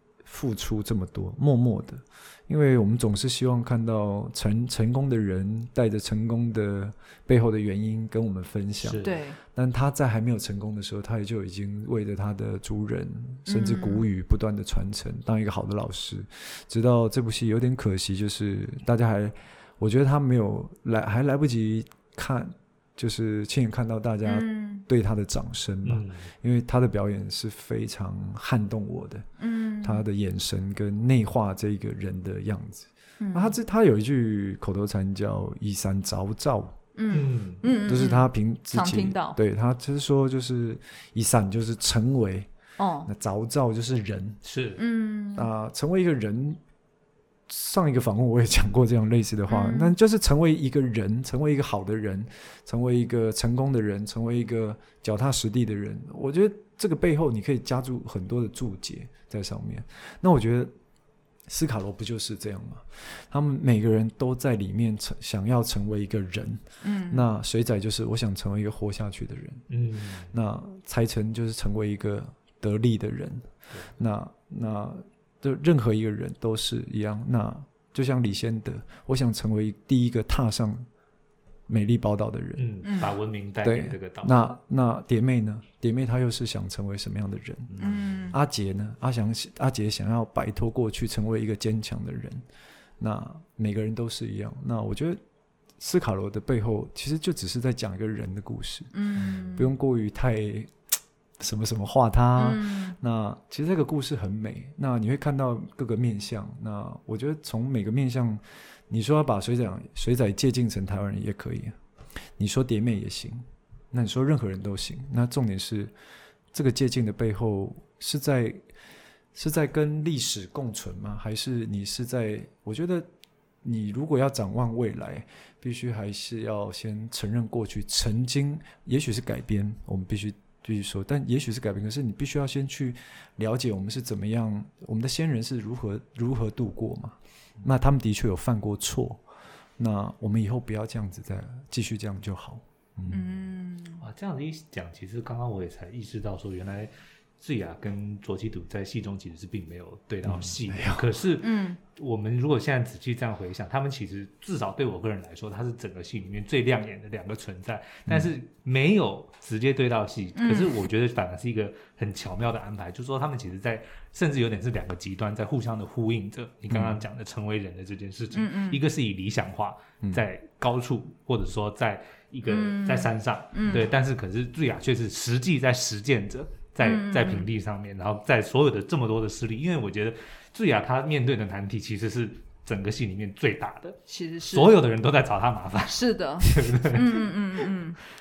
付出这么多，默默的，因为我们总是希望看到成成功的人带着成功的背后的原因跟我们分享，是对，但他在还没有成功的时候，他也就已经为了他的族人，甚至古语不断的传承，当一个好的老师。直到这部戏有点可惜，就是大家还，我觉得他没有来，还来不及看，就是啊亲眼看到大家嗯对他的掌声吧，嗯因为他的表演是非常撼动我的，嗯，他的眼神跟内化这一个人的样子。嗯那他这他有一句口头禅叫“一山凿造”，嗯嗯嗯，就是嗯他凭自常己，听到对他就是说，就是一闪就是成为，哦那凿造就是人是嗯啊、成为一个人。上一个访问我也讲过这样类似的话，嗯那就是成为一个人，成为一个好的人，成为一个成功的人，成为一个脚踏实地的人。我觉得这个背后你可以加注很多的注解在上面。那我觉得斯卡罗不就是这样吗？他们每个人都在里面成想要成为一个人，嗯那水仔就是我想成为一个活下去的人，嗯那财神就是成为一个得力的人，那那就任何一个人都是一样。那就像李先德，我想成为第一个踏上美丽宝岛的人。嗯，嗯把文明带对给这个岛，那那蝶妹呢？蝶妹她又是想成为什么样的人？嗯啊阿杰呢？阿翔阿杰想要摆脱过去，成为一个坚强的人。那每个人都是一样。那我觉得斯卡罗的背后，其实就只是在讲一个人的故事，嗯不用过于太什么什么化他。啊嗯那其实这个故事很美，那你会看到各个面相。那我觉得从每个面相，你说要把水仔水仔借鉴成台湾人也可以，啊你说蝶妹也行，那你说任何人都行。那重点是这个借鉴的背后是在是在跟历史共存吗？还是你是在？我觉得你如果要展望未来，必须还是要先承认过去曾经，也许是改编，我们必须必须说，但也许是改变，可是你必须要先去了解我们是怎么样，我们的先人是如何如何度过嘛。那他们的确有犯过错，那我们以后不要这样子再继续这样就好。嗯啊，这样子一讲，其实刚刚我也才意识到说，原来智雅跟卓基笃在戏中其实是并没有对到戏的、可是嗯我们如果现在仔细这样回想，他们其实至少对我个人来说，他是整个戏里面最亮眼的两个存在，但是没有直接对到戏。嗯可是我觉得反而是一个很巧妙的安排，就是说他们其实在甚至有点是两个极端在互相的呼应着。你刚刚讲的成为人的这件事情，嗯嗯一个是以理想化在高处，或者说在一个、嗯在山上，嗯对，但是可是智雅却是实际在实践着。在嗯嗯在嗯平地上面，然后在所有的这么多的势力，因为我觉得智雅她面对的难题其实是整个戏里面最大的，其实是 所有的人都在找她麻烦。是的，嗯嗯嗯嗯，